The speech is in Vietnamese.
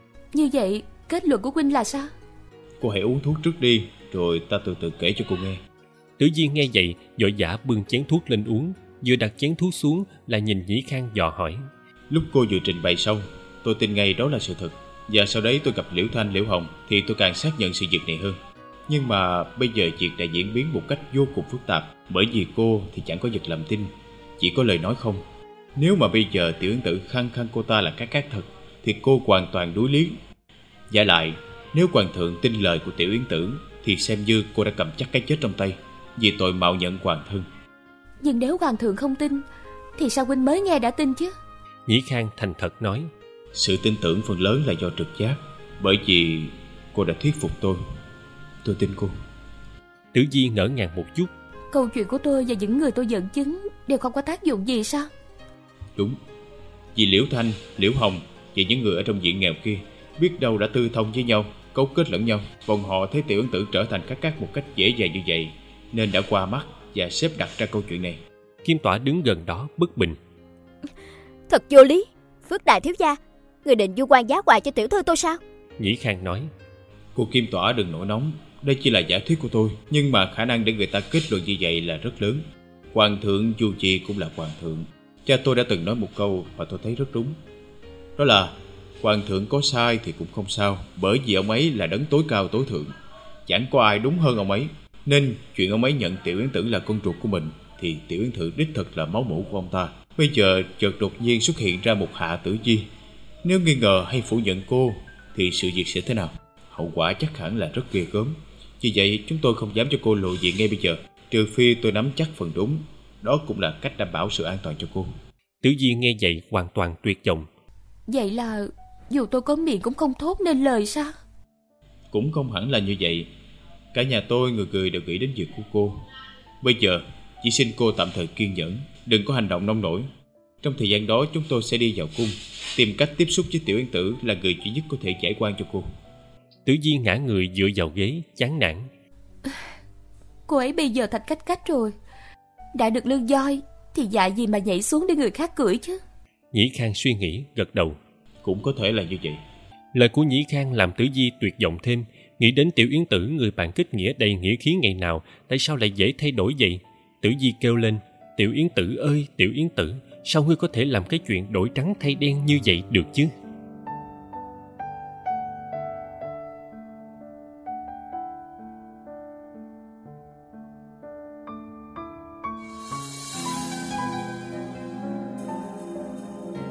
Như vậy, kết luận của huynh là sao? Cô hãy uống thuốc trước đi, rồi ta từ từ kể cho cô nghe. Tử Di nghe vậy, vội vã bưng chén thuốc lên uống. Vừa đặt chén thuốc xuống là nhìn Nhĩ Khang dò hỏi. Lúc cô vừa trình bày xong, tôi tin ngay đó là sự thật. Và sau đấy tôi gặp Liễu Thanh, Liễu Hồng thì tôi càng xác nhận sự việc này hơn. Nhưng mà bây giờ chuyện đã diễn biến một cách vô cùng phức tạp. Bởi vì cô thì chẳng có vật làm tin Chỉ có lời nói không. Nếu mà bây giờ tiểu yến tử khăng khăng cô ta là cái cát thật Thì cô hoàn toàn đối lý. Giả lại Nếu hoàng thượng tin lời của tiểu yến tử Thì xem như cô đã cầm chắc cái chết trong tay Vì tội mạo nhận hoàng thân. Nhưng nếu hoàng thượng không tin Thì sao huynh mới nghe đã tin chứ? Nhĩ Khang thành thật nói. Sự tin tưởng phần lớn là do trực giác Bởi vì cô đã thuyết phục tôi Tôi tin cô. Tử Di ngỡ ngàng một chút. Câu chuyện của tôi và những người tôi dẫn chứng Đều không có tác dụng gì sao? Đúng. Vì Liễu Thanh, Liễu Hồng Và những người ở trong diện nghèo kia Biết đâu đã tư thông với nhau Cấu kết lẫn nhau Bọn họ thấy tiểu ấn tử trở thành các cát một cách dễ dàng như vậy Nên đã qua mắt Và xếp đặt ra câu chuyện này. Kim Tỏa đứng gần đó bất bình. Thật vô lý. Phước Đại Thiếu Gia Người định du quan giá quà cho tiểu thư tôi sao? Nhĩ Khang nói. Cô Kim Tỏa đừng nổi nóng đây chỉ là giả thuyết của tôi, Nhưng mà khả năng để người ta kết luận như vậy là rất lớn. Hoàng thượng dù gì cũng là hoàng thượng. Cha tôi đã từng nói một câu mà tôi thấy rất đúng. Đó là, Hoàng thượng có sai thì cũng không sao, Bởi vì ông ấy là đấng tối cao tối thượng. Chẳng có ai đúng hơn ông ấy. Nên chuyện ông ấy nhận Tiểu Yến Tử là con ruột của mình, Thì Tiểu Yến Tử đích thực là máu mủ của ông ta. Bây giờ chợt đột nhiên xuất hiện ra một hạ tử chi. Nếu nghi ngờ hay phủ nhận cô, Thì sự việc sẽ thế nào? Hậu quả chắc hẳn là rất ghê gớm vì vậy chúng tôi không dám cho cô lộ diện ngay bây giờ Trừ phi tôi nắm chắc phần đúng. Đó cũng là cách đảm bảo sự an toàn cho cô. Tử Di nghe vậy hoàn toàn tuyệt vọng. Vậy là dù tôi có miệng cũng không thốt nên lời sao? Cũng không hẳn là như vậy. Cả nhà tôi người người đều nghĩ đến việc của cô. Bây giờ chỉ xin cô tạm thời kiên nhẫn Đừng có hành động nông nổi. Trong thời gian đó chúng tôi sẽ đi vào cung Tìm cách tiếp xúc với tiểu yên tử Là người duy nhất có thể giải quan cho cô Tử Di ngã người dựa vào ghế, chán nản. Cô ấy bây giờ thành cách cách rồi. Đã được lương voi, thì dạ gì mà nhảy xuống để người khác cưỡi chứ. Nhĩ Khang suy nghĩ, gật đầu. Cũng có thể là như vậy. Lời của Nhĩ Khang làm Tử Di tuyệt vọng thêm. Nghĩ đến Tiểu Yến Tử, người bạn kết nghĩa đầy nghĩa khí ngày nào, tại sao lại dễ thay đổi vậy? Tử Di kêu lên, Tiểu Yến Tử ơi, Tiểu Yến Tử, sao ngươi có thể làm cái chuyện đổi trắng thay đen như vậy được chứ?